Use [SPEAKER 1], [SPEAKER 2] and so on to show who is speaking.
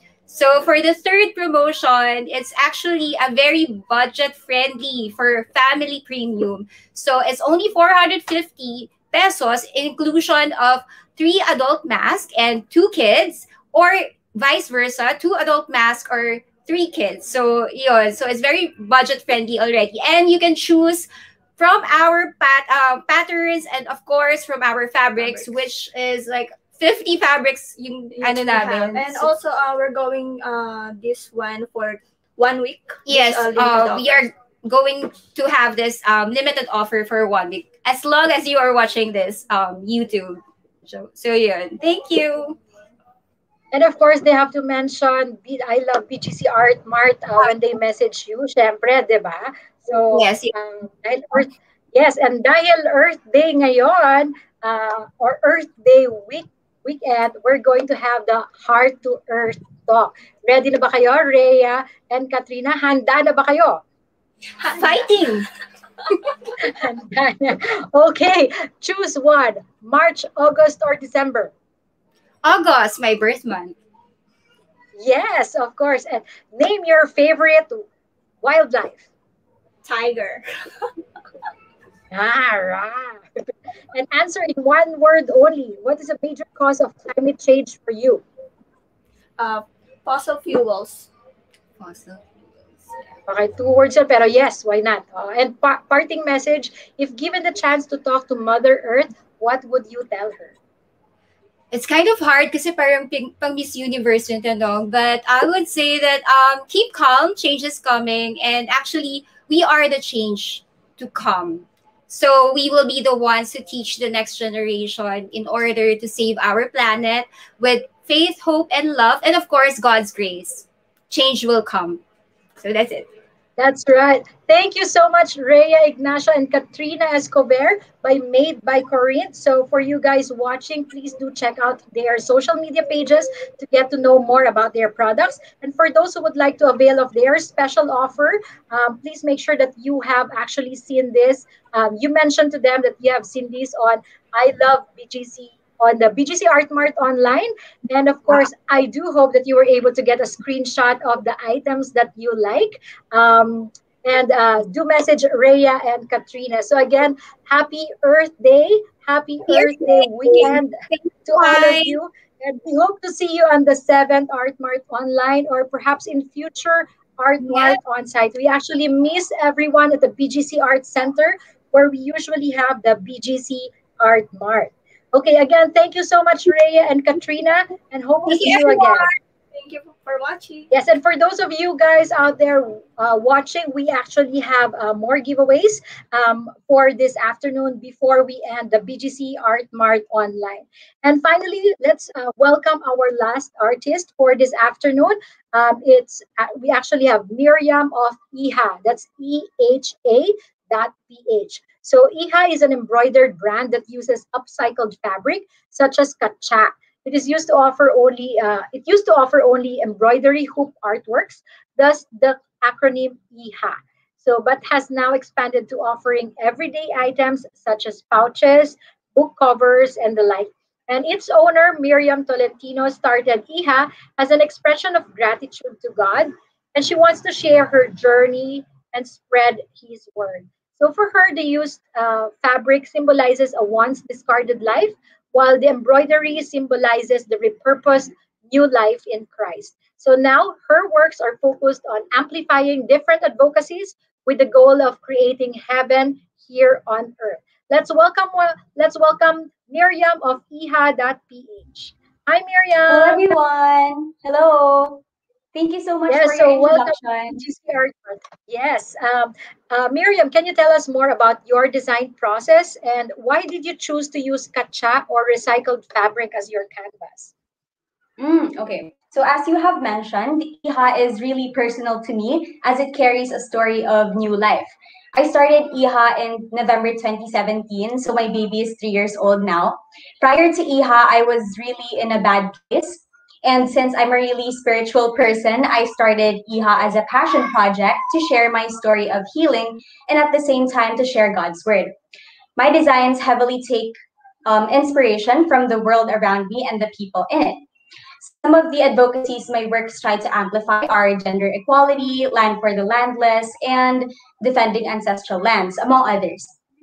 [SPEAKER 1] So for the third promotion, it's actually a very budget friendly for family premium. So it's only 450 pesos, inclusion of three adult masks and two kids, or vice versa, two adult masks or three kids. So yun, so it's very budget friendly already, and you can choose from our pat uh, patterns and of course from our fabrics, which is like 50 fabrics yung ano namin.
[SPEAKER 2] And
[SPEAKER 1] So-
[SPEAKER 2] also, uh, we're going uh, this one for one week.
[SPEAKER 1] Yes,
[SPEAKER 2] This, uh,
[SPEAKER 1] uh, we are going to have this um, limited offer for one week as long as you are watching this um, YouTube. So, so yun. Thank you.
[SPEAKER 3] And of course, they have to mention B- I love BGC Art Mart uh, when they message you, syempre, di ba? So,
[SPEAKER 1] Yes, y-
[SPEAKER 3] um, dahil Earth, yes, and dahil Earth Day ngayon, uh, or Earth Day week weekend, we're going to have the Heart to Earth Talk. Ready na ba kayo, Rhea and Katrina? Handa na ba kayo?
[SPEAKER 1] Fighting.
[SPEAKER 3] okay, choose one. March, August, or December?
[SPEAKER 1] August, my birth month.
[SPEAKER 3] Yes, of course. And name your favorite wildlife.
[SPEAKER 2] Tiger.
[SPEAKER 3] ah. And answer in one word only. What is a major cause of climate change for you?
[SPEAKER 2] Uh, fossil fuels.
[SPEAKER 1] Fossil.
[SPEAKER 3] Okay, two words yan, pero yes, why not? Uh, and pa- parting message, if given the chance to talk to Mother Earth, what would you tell her?
[SPEAKER 1] It's kind of hard kasi parang ping, pang Miss Universe yung tanong. But I would say that um, keep calm, change is coming. And actually, we are the change to come. So we will be the ones to teach the next generation in order to save our planet with faith, hope, and love. And of course, God's grace. Change will come. So that's it.
[SPEAKER 3] That's right. Thank you so much, Rhea Ignacio and Katrina Escobar by Made by Corinne. So for you guys watching, please do check out their social media pages to get to know more about their products. And for those who would like to avail of their special offer, um, please make sure that you have actually seen this. Um, you mentioned to them that you have seen this on I Love BGC on the BGC Art Mart online. And of course, I do hope that you were able to get a screenshot of the items that you like. Um, and uh, do message Rhea and Katrina. So again, happy Earth Day, happy Earth Day weekend to all of you. And we hope to see you on the 7th Art Mart online or perhaps in future Art Mart on site. We actually miss everyone at the BGC Art Center where we usually have the BGC Art Mart. Okay, again, thank you so much, Rhea and Katrina, and hope to see you again.
[SPEAKER 2] Thank you for watching.
[SPEAKER 3] Yes, and for those of you guys out there uh, watching, we actually have uh, more giveaways um, for this afternoon before we end the BGC Art Mart online. And finally, let's uh, welcome our last artist for this afternoon. Um, it's uh, we actually have Miriam of EHA. That's E H A ph. So Iha is an embroidered brand that uses upcycled fabric such as kacha. It is used to offer only uh, it used to offer only embroidery hoop artworks, thus the acronym IHA. So, but has now expanded to offering everyday items such as pouches, book covers, and the like. And its owner, Miriam Tolentino, started IHA as an expression of gratitude to God, and she wants to share her journey and spread His word. So for her, the used uh, fabric symbolizes a once discarded life, while the embroidery symbolizes the repurposed new life in Christ. So now her works are focused on amplifying different advocacies with the goal of creating heaven here on earth. Let's welcome let's welcome Miriam of iha.ph. Hi Miriam.
[SPEAKER 4] Hello everyone. Hello. Thank you so much
[SPEAKER 3] yes,
[SPEAKER 4] for
[SPEAKER 3] so
[SPEAKER 4] your introduction.
[SPEAKER 3] Welcome yes. Um, uh, Miriam, can you tell us more about your design process and why did you choose to use kacha or recycled fabric as your canvas?
[SPEAKER 4] Mm, okay. So as you have mentioned, IHA is really personal to me as it carries a story of new life. I started IHA in November 2017, so my baby is three years old now. Prior to IHA, I was really in a bad place. And since I'm a really spiritual person, I started IHA as a passion project to share my story of healing and at the same time to share God's word. My designs heavily take um, inspiration from the world around me and the people in it. Some of the advocacies my works try to amplify are gender equality, land for the landless, and defending ancestral lands, among others.